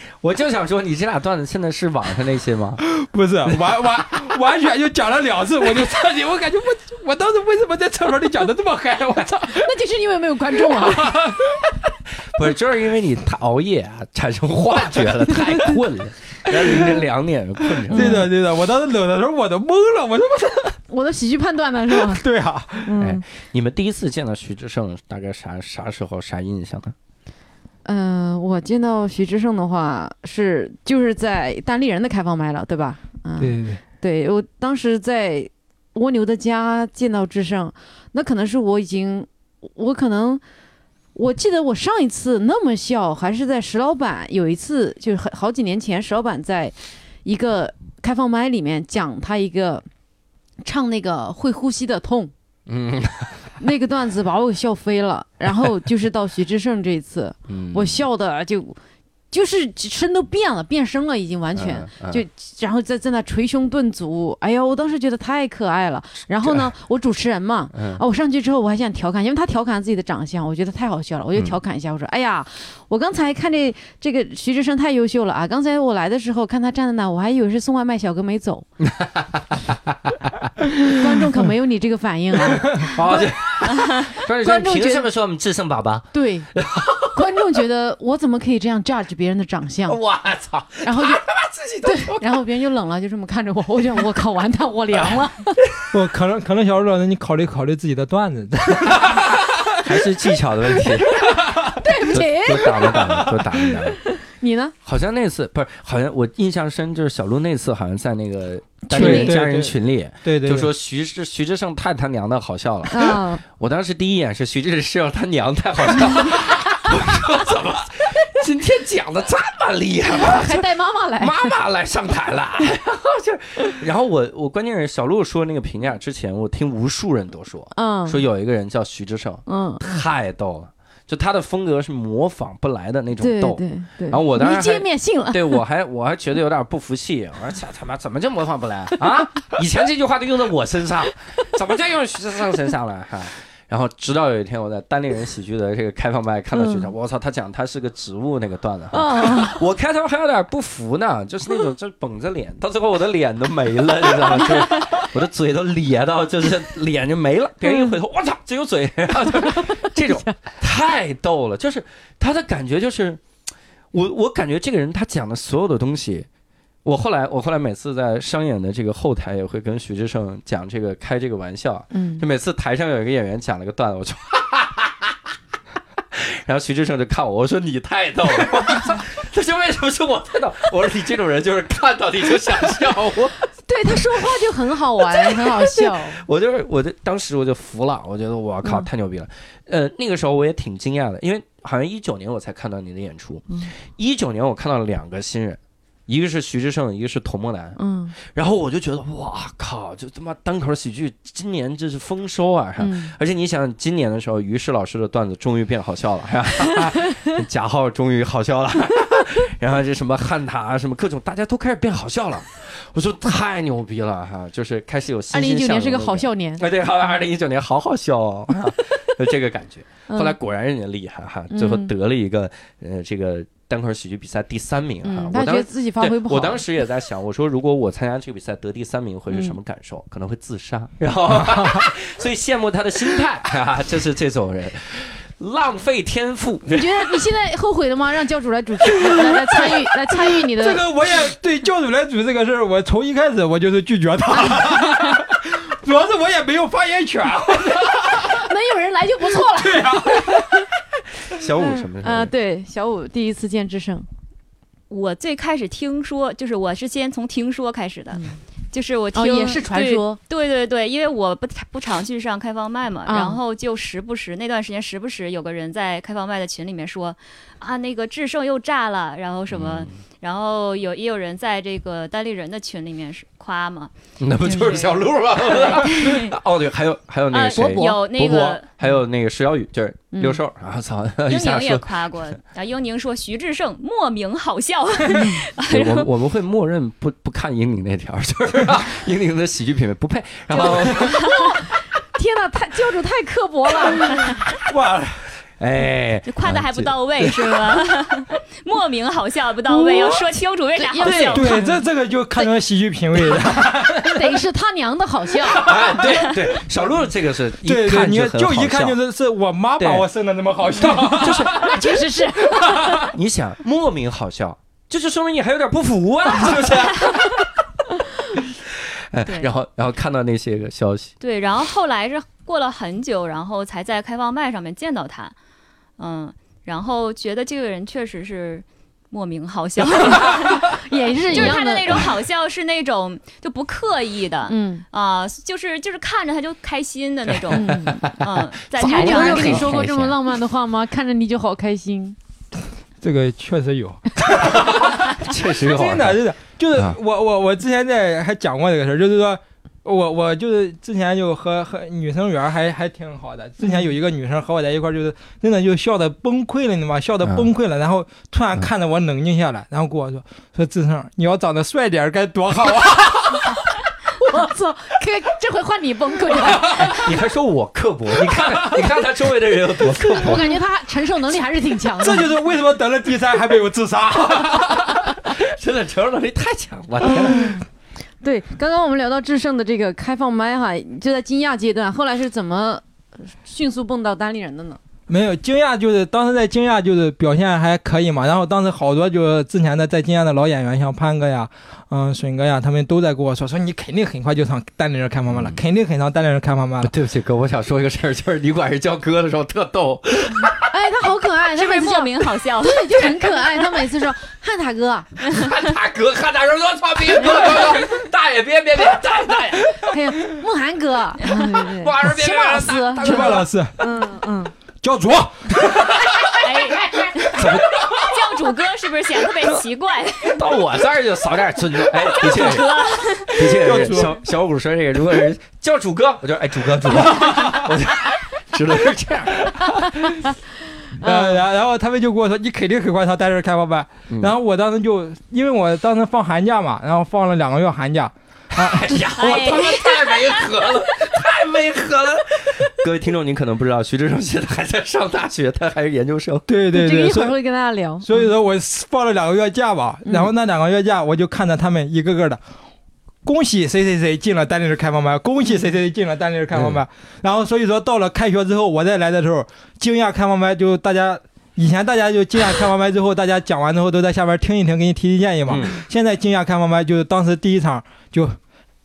我就想说，你这俩段子现在是网上那些 吗？不是完完完全就讲了两次，我 就彻底，我感觉我我当时为什么在厕所里讲的这么嗨？我操！那就是因为没有观众啊。不是，就是因为你太熬夜啊，产生幻觉了，太困 了，然后凌晨两点困着了。对的对的，我当时冷的时候我都懵了，我他妈我的喜剧判断呢，是吧？对啊，嗯哎你们第一次见到徐志胜大概啥啥时候啥印象呢？嗯、呃我见到徐志胜的话是就是在单立人的开放麦了，对吧？嗯，对对对我当时在蜗牛的家见到志胜，那可能是我已经，我可能我记得我上一次那么笑还是在石老板有一次，就是很好几年前，石老板在一个开放麦里面讲他一个唱那个会呼吸的痛。嗯那个段子把我给笑飞了，然后就是到徐志胜这一次，嗯我笑的就就是身都变了，变声了，已经完全。嗯就然后在在那捶胸顿足，哎呀，我当时觉得太可爱了。然后 呢，我主持人嘛，嗯啊，我上去之后我还想调侃，因为他调侃自己的长相，我觉得太好笑嗯了，我就调侃一下，我说，哎呀，我刚才看这这个徐志胜太优秀了啊，刚才我来的时候看他站在那，我还以为是送外卖小哥没 走。观众可没有你这个反应啊，好， 这观观众众觉得凭什么说我们志胜爸爸？对，观众觉得我怎么可以这样 judge 别人的长相，我操！然后就对，然后别人就冷了，就这么看着我，我想我靠，完 蛋，我凉了。我可能可能小老师，你考虑考虑自己的段 子， 还是技巧的问 题，对不起，多打磨打磨，多打磨打磨。 你呢？好像那次不是，好像我印象深就是小鹿那次，好像在那个单群里人家人群里，对对，对就说徐志徐志胜太他娘的好笑了。啊，我当时第一眼是徐志胜他娘太好笑了，我说怎么 今天讲的这么厉害 吗？还带妈妈来，妈妈来上台 了，然后就，然后我我关键是小鹿说那个评价之前，我听无数人都说，嗯，说有一个人叫徐志胜，嗯，太逗了，就他的风格是模仿不来的那种对逗。对对。然后我当时没见还面信了，对我还我还觉得有点不服气，我说这他妈怎么就模仿不来 啊？以前这句话都用在我身上，怎么就用徐志胜身上了哈、然后直到有一天我在单立人喜剧的这个开放麦看到徐志啊胜，我操，他讲他是个植物那个段子哈，嗯，我开头还有点不服呢，就是那种就是绷着脸，到最后我的脸都没了，你知道吗？就是我的嘴都咧到，就是脸就没了。别人一回头，我操，只有嘴， 然后就是这种太逗了。就是他的感觉就是，我我感觉这个人他讲的所有的东西。我后来，我后来每次在商演的这个后台也会跟徐志胜讲这个开这个玩笑，嗯就每次台上有一个演员讲了个段子，我就，然后徐志胜就看我，我说你太逗了，我操他说为什么说我太逗？我说你这种人就是看到你就想笑我，对，对他说话就很好玩，很好笑。 我就是我就当时我就服了，我觉得我靠嗯太牛逼了。呃，那个时候我也挺惊讶的，因为好像一九年我才看到你的演出嗯，一九、年我看到了两个新人。一个是徐志胜，一个是童梦楠，嗯然后我就觉得哇靠，就他妈单口喜剧今年这是丰收啊！哈嗯，而且你想，今年的时候，于适老师的段子终于变好笑了， 哈哈哈贾浩终于好笑了， 然后这什么汉塔什么各种，大家都开始变好笑了。我说太牛逼了哈，就是开始有新二零一九年是个好笑。笑年。哎，对，好， 二零一九年好好笑哦， 哈就这个感觉。嗯后来果然人家厉害哈，最后嗯得了一个呃这个单口喜剧比赛第三名哈。嗯，啊我他觉当得时自己发挥对不，好。我当时也在想，我说如果我参加这个比赛得第三名会是什么感受？可能会自杀，然后 所以羡慕他的心态 啊，这是这种人浪费天赋。你觉得你现在后悔了吗？让教主来主持， 来来参与，来参与你 的。这个我也对教主来主这个事儿，我从一开始我就是拒绝他， 主要是我也没有发言权。能有人来就不错了。对呀、小五什么什嗯、么呃，？对，小五第一次见智胜，我最开始听说，就是我是先从听说开始的，嗯就是我听、哦，也是传说，对。对对对，因为我不不常去上开放麦嘛，啊然后就时不时那段时间时不时有个人在开放麦的群里面说，啊那个智胜又炸了，然后什么，然后有也有人在这个单立人的群里面是夸嘛，那不就是小鹿吗？哦，对，还有还有那啊个谁，有那伯伯个。还有那个石小雨，就是嗯六兽啊，操！一英下宁也说，夸过，啊，英宁说徐志胜莫名好笑， 对我们我们会默认不不看英宁那条， 就是啊英宁的喜剧品味不配。然后，天哪，太教主太刻薄 了。哇，哎，就夸的还不啊到位是吗？ 莫名好笑不到位，要说清楚为啥哦好对笑。对，这这个就看出喜剧品味了。得是他娘的好笑， 哎，对对，小鹿这个是一对对，看你很就好一看笑就是是我妈把对我生的那么好笑。就是那确实是。你想莫名好笑，这就说明你还有点不服啊， 是不是？哎对，然后然后看到那些个消 息，对，然后后来是过了很久，然后才在开放麦上面见到他，嗯，然后觉得这个人确实是莫名 好笑，也是一就是他样的那种好笑是那种就不刻意的嗯啊、就是就是看着他就开心的那种，嗯，嗯，在小台五上有那跟你种说过这么浪漫的话吗？看着你就好开心。 这个确实有，确实有好 真的真的，就是啊我我我之前在还讲过这个事儿，就是说。我我就是之前就和和女生缘还还挺好的，之嗯前有一个女生和我在一块儿，就是真的就笑的崩溃了，你知道吗？笑的嗯崩溃了，然后突然嗯看着我冷静下来，然后跟我说说志胜，你要长得帅点儿该多好啊！ 我操，可这回换你崩溃 了。你还说我刻 薄？你看你看他周围的人有多刻我薄？感觉他承受能力还是挺强的。这就是为什么得了第三还被我自杀。真的承受能力太强 了，天哪嗯对，刚刚我们聊到智胜的这个开放麦哈，就在惊讶阶段，后来是怎么迅速蹦到单立人的呢？没有惊讶，就是当时在惊讶，就是表现还可以嘛。然后当时好多就是之前的在惊讶的老演员，像潘哥呀、嗯笋哥呀，他们都在跟我说，说你肯定很快就上单立人开放麦了，肯定很上单立人开放麦了。 对不起哥，我想说一个事儿，就是你管人叫哥的时候特 逗，哎，他好可爱，他是不每是次莫叫名 好笑？对，就很可爱。他每次说汉塔哥，看他哥，看他说我操，别别别，大爷别别别，大爷大爷，还有慕寒哥，嗯 对对我说别起别码老别，师，去吧，老师，嗯嗯，教主，哎，教主哥是不是显得特别奇怪？嗯到我这儿就少点尊重。哎，的确是，的确是。小小五说这个，如果是叫主哥，我就哎主哥主哥，我就只能是这样。呃，然然后他们就跟我说，你肯定很快上单立人开放麦。嗯然后我当时就，因为我当时放寒假嘛，然后放了两个月寒假，哎呀，我他妈太违和了，太违和了。各位听众，您可能不知道，徐志胜现在还在上大学，他还是研究生。对对这个对，一会所儿以会跟大家聊。所以说我放了两个月假吧，嗯然后那两个月假我就看着他们一个个的，恭喜谁谁谁进了单立人开放麦，恭喜谁谁谁进了单立人开放麦。然后所以说到了开学之后，我再来的时候，惊讶开放麦就大家以前大家就惊讶开放麦之后，大家讲完之后都在下边听一听，给你提提建议嘛。嗯现在惊讶开放麦就是当时第一场就。